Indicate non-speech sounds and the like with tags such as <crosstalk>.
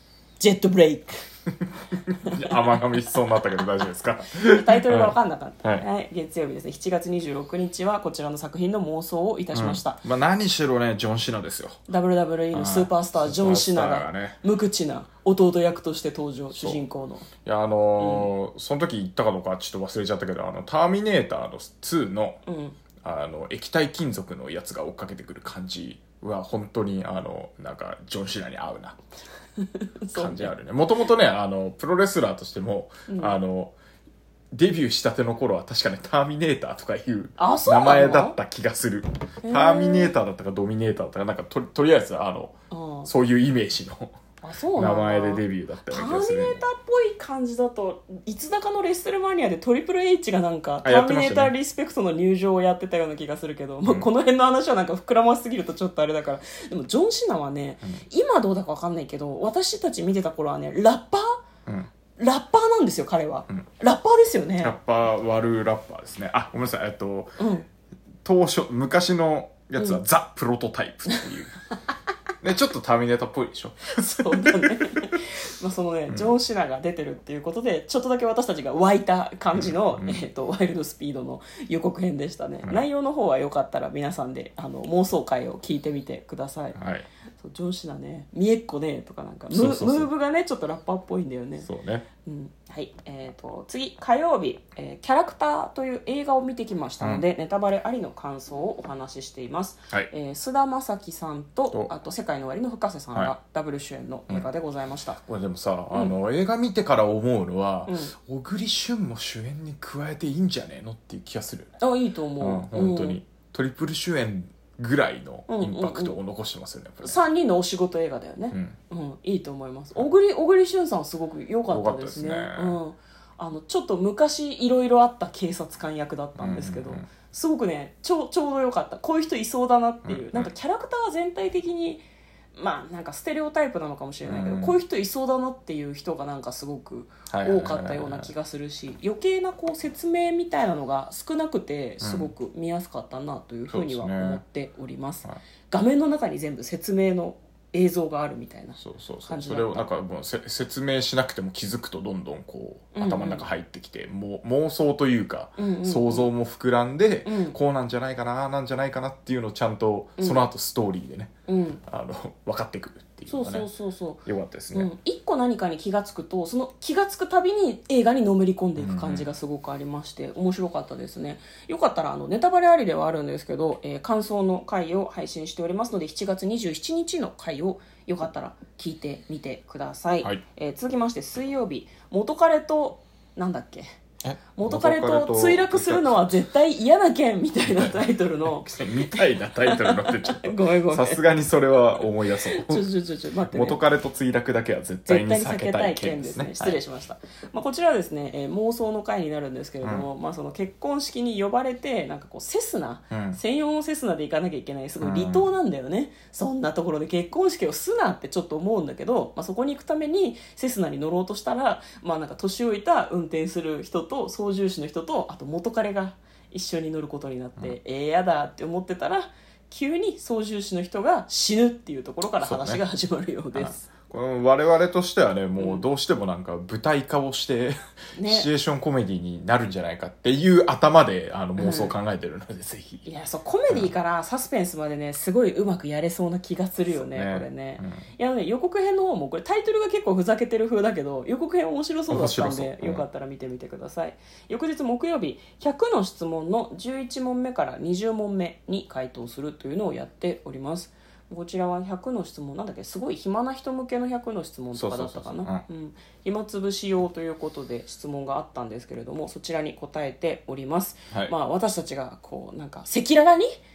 ジェットブレイ <laughs> ク甘噛みしそうになったけど大丈夫ですかタイトルが分かんなかった、ははいい月曜日ですね7月26日はこちらの作品の妄想をいたしました、まあ何しろねジョン・シナですよ WWE のスーパースタージョン・シナスーパースタがーがね無口な弟役として登場主人公のいやあのーその時言ったかどうかちょっと忘れちゃったけどあの「ターミネーター」の2の,、あの液体金属のやつが追っかけてくる感じは本当にあのなんかジョン・シナに合うな感じあるねもともとねあのプロレスラーとしても、あのデビューしたての頃は確かね「ターミネーター」とかいうあそうな名の前だった気がする「ターミネーター」だったか「ドミネーター」だったかなんかととりあえずあのうんそういうイメージのあそうな名んだ前でデビューだったよタうーなミ気ネーがするね、ターっぽい感じだといつだかのレッスルマニアでトリプル H がなんかタあやーってミまネしたねーターリスペクトの入場をやってたような気がするけど、まあ、この辺の話はなんか膨らますぎるとちょっとあれだからでもジョン・シナはね、今どうだか分かんないけど私たち見てた頃はねラッパーうんラッパーなんですよ彼は、んラッパーですよねラッパー、ワルーラッパーですね。あ、ごめんなさい。えっと、うん当初、昔のやつはザ・プロトタイプって <laughs> いう。ね、ちょっとターミネーターっぽいでしょ。そうだね <laughs> まあそのね、ジョン・シナが出てるっていうことでちょっとだけ私たちが湧いた感じの、えー、とワイルドスピードの予告編でしたね、うん内容の方はよかったら皆さんであの妄想会を聞いてみてください、はい。そうジョン・シナね「見えっこね」とかなんかムそうそうそうムーブがねちょっとラッパーっぽいんだよねそうね。うんはいえー、と次火曜日、えーキャラクター」という映画を見てきましたので、ネタバレありの感想をお話ししています、はい。えー菅田将暉さんとおあと「世界の終わり」の深瀬さんがはダブル主演の映画でございました、これでもさ、あの、映画見てから思うのは、小栗旬も主演に加えていいんじゃねえのっていう気がするよね。あいいと思う、うん、本当に。トリプル主演ぐらいのインパクトを残してますよね、やっぱうんりね3人のお仕事映画だよね、うん。うん、いいと思います小栗小栗旬さんはすごく良かったですね良かったですうねん、あのちょっと昔いろいろあった警察官役だったんですけど、うんうんうんすごくねちょうちょうど良かったこういう人いそうだなっていう、うんうんなんかキャラクターは全体的にまあなんかステレオタイプなのかもしれないけど、うんこういう人いそうだなっていう人がなんかすごくはいはいはい多はいかったような気がするし余計なこう説明みたいなのが少なくてすごく見やすかったなというふうにはそうですね思っております、はい画面の中に全部説明の映像があるみたいなそうそうそ感うじだそったれをなんかもうせ説明しなくても気づくとどんどんこううんうん頭の中入ってきて、もう妄想というか、うんうん想像も膨らんで、うんこうなんじゃないかなああなんじゃないかなっていうのをちゃんとんその後ストーリーでね、うんあの分かってくるっていうそのうがそうねそうそうよかったですうね、ん、一個何かに気が付くとその気が付くたびに映画にのめり込んでいく感じがすごくありまして、面白かったですねよかったらあのネタバレありではあるんですけど、えー感想の回を配信しておりますので7月27日の回をよかったら聞いてみてください、はいえー続きまして水曜日元彼となんだっけえ元彼と墜落するのは絶対嫌な件みたいなタイトルのみたいなタイトルになってちょ <laughs> っごめんごめとんさすがにそれは思い出そ <laughs> ちょうちょちょちょ待って、ね、元彼と墜落だけは絶対絶に対に避避けけたたいい件件でですすねね失礼しました、まあ、こちらはですね、えー妄想の回になるんですけれども、まあ、その結婚式に呼ばれてなんかこうセスナ、うん専用のセスナで行かなきゃいけないすごいうん離島なんだよね、そんなところで結婚式をすなってちょっと思うんだけど、まあ、そこに行くためにセスナに乗ろうとしたら、まあ、なんか年老いた運転する人と操縦士の人とあと元彼が一緒に乗ることになって、うんええやだって思ってたら急に操縦士の人が死ぬっていうところからそう話ねが始まるようです。この我々としてはねもうどうしてもなんか舞台化をして、ねシチュエーションコメディになるんじゃないかっていう頭であの妄想を考えてるので、ぜいひやそうコメディからサスペンスまでねすごいうまくやれそうな気がするよねこれね、うんいやね予告編の方もこれタイトルが結構ふざけてる風だけど予告編面白そうだったん面白で、そううんよかったら見てみてください翌日木曜日100の質問の11問目から20問目に回答するというのをやっておりますこちらは100の質問なんだっけすごい暇な人向けの100の質問とかだったかそうそうなうん暇つぶし用ということで質問があったんですけれどもそちらに答えております、はいまあ私たちがこうなんか赤裸々に